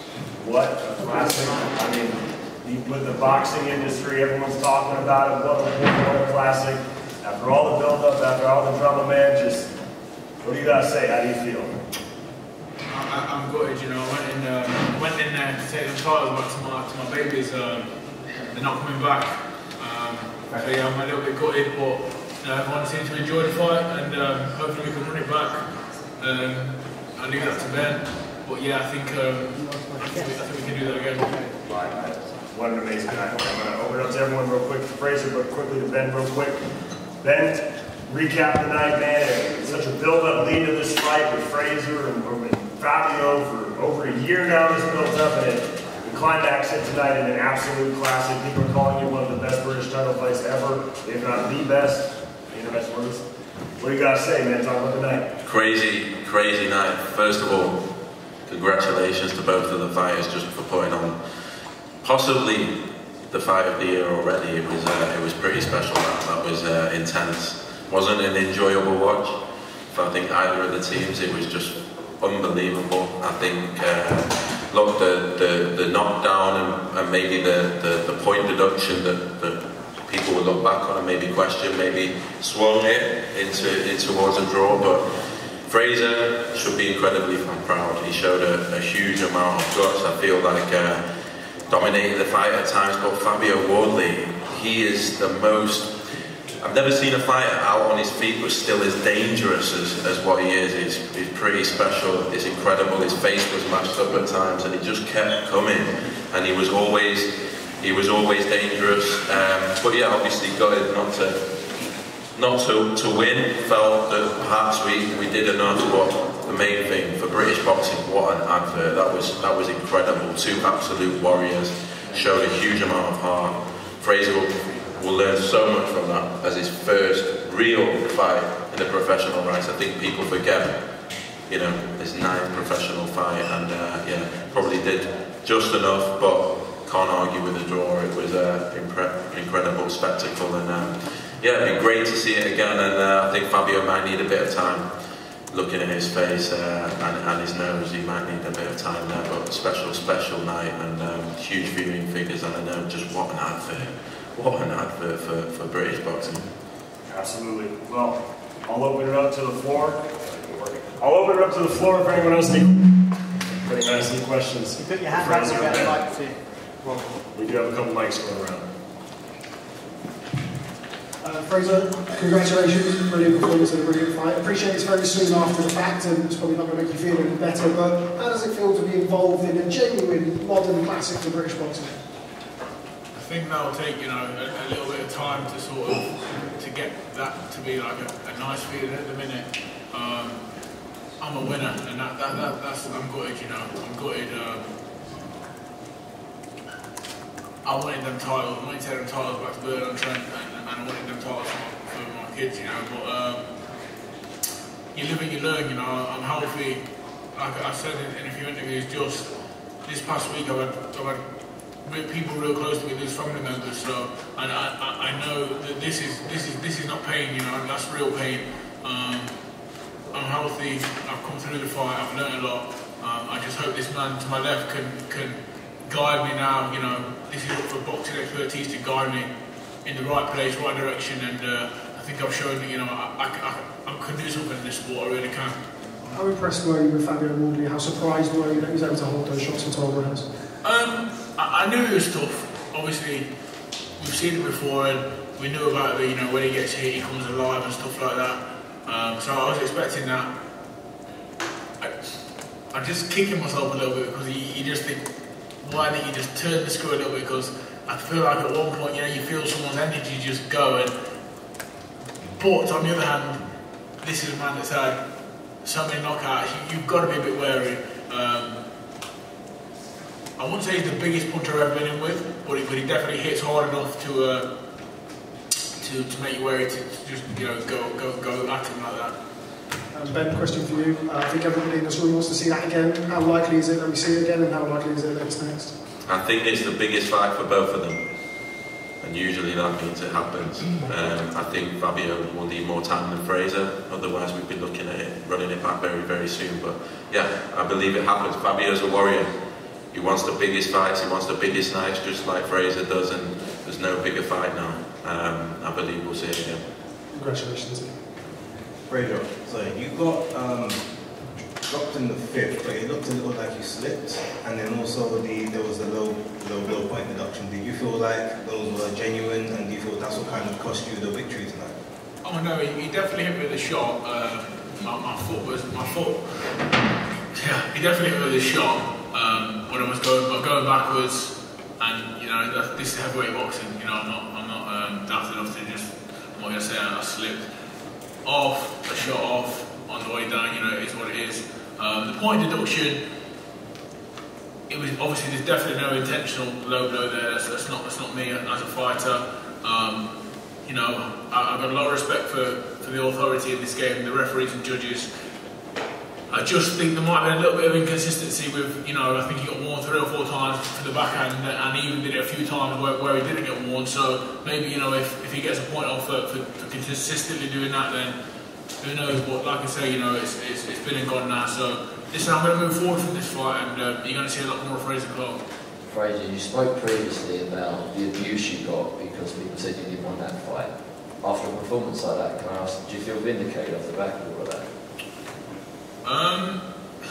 what a classic. I mean, with the boxing industry, everyone's talking about it. What a, classic. After all the build-up, after all the drama, man, just what do you got to say? How do you feel? I, am gutted, you know. I went in, um, went in there to take them titles back to my, to my babies. Um, they're not coming back. Um, so yeah, I'm a little bit gutted, but know, everyone seems to enjoy the fight, and um, hopefully we can run it back. Um, I leave that to Ben, but yeah, I think, um, I, think we, I think we can do that again. What an amazing night. I'm going to open it up to everyone real quick. Frazer, but quickly to Ben real quick. Ben, recap the night, man. Such a build-up lead to this fight with Frazer and, and Fabio for over a year now. This built up, and it, the climax hit tonight in an absolute classic. People are calling you one of the best British title fights ever, if not the best. Words. What do you to say, man? Talk about the night. Crazy, crazy night. First of all, congratulations to both of the fighters just for putting on possibly the fight of the year already. It was uh, it was pretty special. That, that was uh, intense. wasn't an enjoyable watch for I think either of the teams. It was just unbelievable. I think uh, look the, the the knockdown and, and maybe the, the, the point deduction that, that people will look back on and maybe question, maybe swung it into, into towards a draw. But Frazer should be incredibly proud. He showed a, a huge amount of guts. I feel like uh, dominated the fight at times. But Fabio Wardley, he is the most. I've never seen a fighter out on his feet but still as dangerous as, as what he is. He's, he's pretty special. He's incredible. His face was matched up at times, and he just kept coming. And he was always he was always dangerous. Um, but yeah, obviously got it not to not to, to win. Felt that perhaps we, we did enough. But the main thing for British boxing, what an advert! That was that was incredible. Two absolute warriors showed a huge amount of heart. Frazer will, will learn so much from that as his first real fight in the professional ranks. I think people forget, you know, his ninth professional fight, and uh, yeah, probably did just enough, but can't argue with the draw. It was an impre incredible spectacle, and um, yeah, it'd be great to see it again. And uh, I think Fabio might need a bit of time. Looking at his face uh, and, and, his nose, he might need a bit of time there. But special, special night and um, huge viewing figures, and I know just what an advert, what an advert for, for British boxing. Absolutely. Well, I'll open it up to the floor. I'll open it up to the floor for anyone else needs any questions. You put your hand up, we'll get a mic to you. We do have a couple mics going around. Uh, Frazer, congratulations, brilliant performance and a brilliant fight. Appreciate it's very soon after the fact and it's probably not going to make you feel any better, but how does it feel to be involved in a genuine modern classic of British boxing? I think that will take, you know, a, a, little bit of time to sort of, to get that to be like a, a nice feeling at the minute. Um, I'm a winner and that, that, that, that's, I'm gutted, you know, I'm gutted. Um, I wanted them titles, I wanted to take them titles back to Burton on Trent and, and, I wanted them titles for, for my kids, you know, but um, you live and you learn, you know, I'm healthy, like I said in, in a few interviews, just this past week I've had, I've had people real close to me, lose family members, so and I, I, I, know that this is this is this is not pain, you know, that's real pain. Um, I'm healthy, I've come through the fight, I've learned a lot. Um, I just hope this man to my left can can guide me now, you know, this is for boxing expertise to guide me in the right place, right direction, and uh, I think I've shown, you know, I, I, I, can do something in this sport, I really can. How impressed were you with Fabio Wardley? How surprised were you that he was able to hold those shots for 12 rounds? Um, I, I knew it was tough. Obviously, we've seen it before, and we knew about it, you know, when he gets hit, he comes alive and stuff like that. Um, so I was expecting that. I, am just kicking myself a little bit because you, you just think, why didn't you just turn the screw a little bit? Because I feel like at one point, you know, you feel someone's energy just going. But on the other hand, this is a man that's had so many knockouts. You, have got to be a bit wary. Um, I wouldn't say he's the biggest puncher I've ever been in with, but he, but he definitely hits hard enough to uh, to, to make you wary to, to just you know go go go at him like that. Um, ben, question for you. Uh, I think everybody in this room wants to see that again. How likely is it that we see it again, and how likely is it that it's next? I think it's the biggest fight for both of them. and usually that means it happens. Um, I think Fabio will need more time than Frazer, otherwise we'd be looking at it, running it back very, very soon. But yeah, I believe it happens. Fabio's a warrior. He wants the biggest fights, he wants the biggest nights, just like Frazer does, and there's no bigger fight now. Um, I believe we'll see it again. Congratulations. Frazer, so you got um, dropped in the fifth, but it looked a little like you slipped, and then also the there was a low low low point deduction. Did you feel like those were genuine, and do you feel that's what kind of cost you the victory tonight? Oh no, he, he definitely hit me with a shot. Uh, my, my foot was my foot. Yeah, he definitely hit me with a shot um, when I was going going backwards. And you know, this is heavyweight boxing. You know, I'm not I'm not um, daft enough to just. I'm say I, I slipped off a shot off on the way down. You know, it is what it is. Um, the point deduction. It was obviously there's definitely no intentional low blow there. That's, that's not that's not me as a fighter. Um, you know, I, I've got a lot of respect for, for the authority in this game, the referees and judges. I just think there might have been a little bit of inconsistency with, you know, I think he got warned three or four times for the backhand and he even did it a few times where, where he didn't get warned. So maybe, you know, if, if he gets a point off for, for, for consistently doing that, then who knows. But like I say, you know, it's, it's, it's been and gone now. So listen, I'm going to move forward from this fight and uh, you're going to see a lot more of Frazer Clarke. Frazer, you spoke previously about the abuse you got because people said you didn't want that fight. After a performance like that, can I ask, do you feel vindicated off the back of all of that? Um,